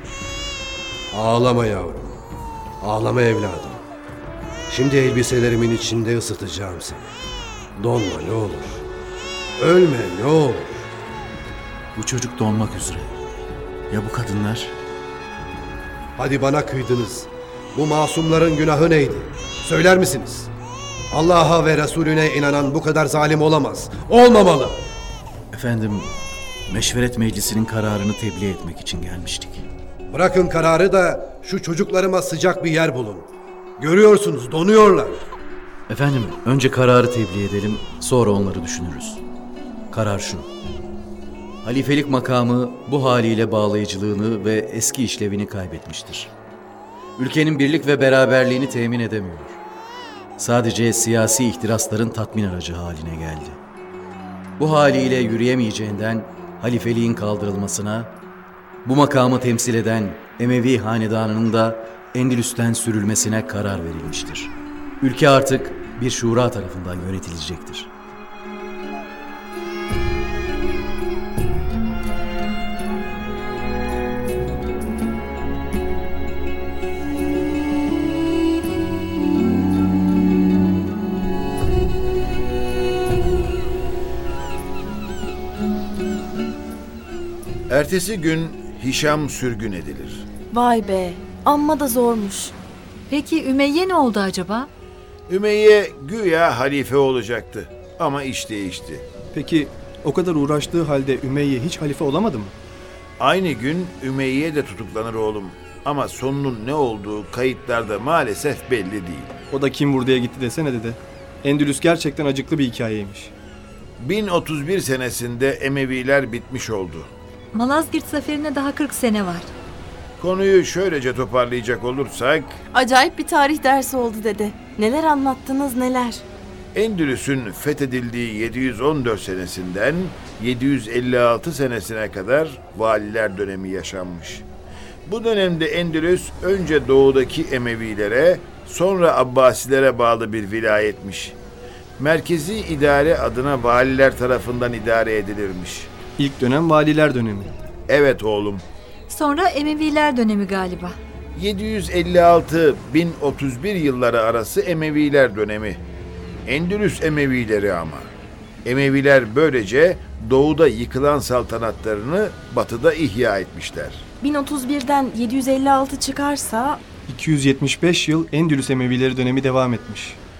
Ağlama yavrum. Ağlama evladım. Şimdi elbiselerimin içinde ısıtacağım seni. Donma ne olur. Ölme ne olur. Bu çocuk donmak üzere. Ya bu kadınlar? Hadi bana kıydınız. Bu masumların günahı neydi? Söyler misiniz? Allah'a ve Resulüne inanan bu kadar zalim olamaz. Olmamalı. Efendim, meşveret meclisinin kararını tebliğ etmek için gelmiştik. Bırakın kararı da şu çocuklarıma sıcak bir yer bulun. Görüyorsunuz donuyorlar. Efendim, önce kararı tebliğ edelim, sonra onları düşünürüz. Karar şu. Halifelik makamı bu haliyle bağlayıcılığını ve eski işlevini kaybetmiştir. Ülkenin birlik ve beraberliğini temin edemiyor. Sadece siyasi ihtirasların tatmin aracı haline geldi. Bu haliyle yürüyemeyeceğinden halifeliğin kaldırılmasına, bu makamı temsil eden Emevi hanedanının da Endülüs'ten sürülmesine karar verilmiştir. Ülke artık bir şura tarafından yönetilecektir. Ertesi gün Hişam sürgün edilir. Vay be, amma da zormuş. Peki Ümeyye ne oldu acaba? Ümeyye güya halife olacaktı ama iş değişti. Peki o kadar uğraştığı halde Ümeyye hiç halife olamadı mı? Aynı gün Ümeyye de tutuklanır oğlum. Ama sonunun ne olduğu kayıtlarda maalesef belli değil. O da kim vurduya gitti desene dede. Endülüs gerçekten acıklı bir hikayeymiş. 1031 senesinde Emeviler bitmiş oldu. Malazgirt zaferine daha 40 sene var. Konuyu şöylece toparlayacak olursak, Acayip bir tarih dersi oldu dede. Neler anlattınız neler. Endülüs'ün fethedildiği 714 senesinden 756 senesine kadar valiler dönemi yaşanmış. Bu dönemde Endülüs önce doğudaki Emevilere, sonra Abbasilere bağlı bir vilayetmiş. Merkezi idare adına valiler tarafından idare edilirmiş. İlk dönem valiler dönemi. Evet oğlum. Sonra Emeviler dönemi galiba. 756-1031 yılları arası Emeviler dönemi. Endülüs Emevileri ama. Emeviler böylece doğuda yıkılan saltanatlarını batıda ihya etmişler. 1031'den 756 çıkarsa 275 yıl Endülüs Emevileri dönemi devam etmiş.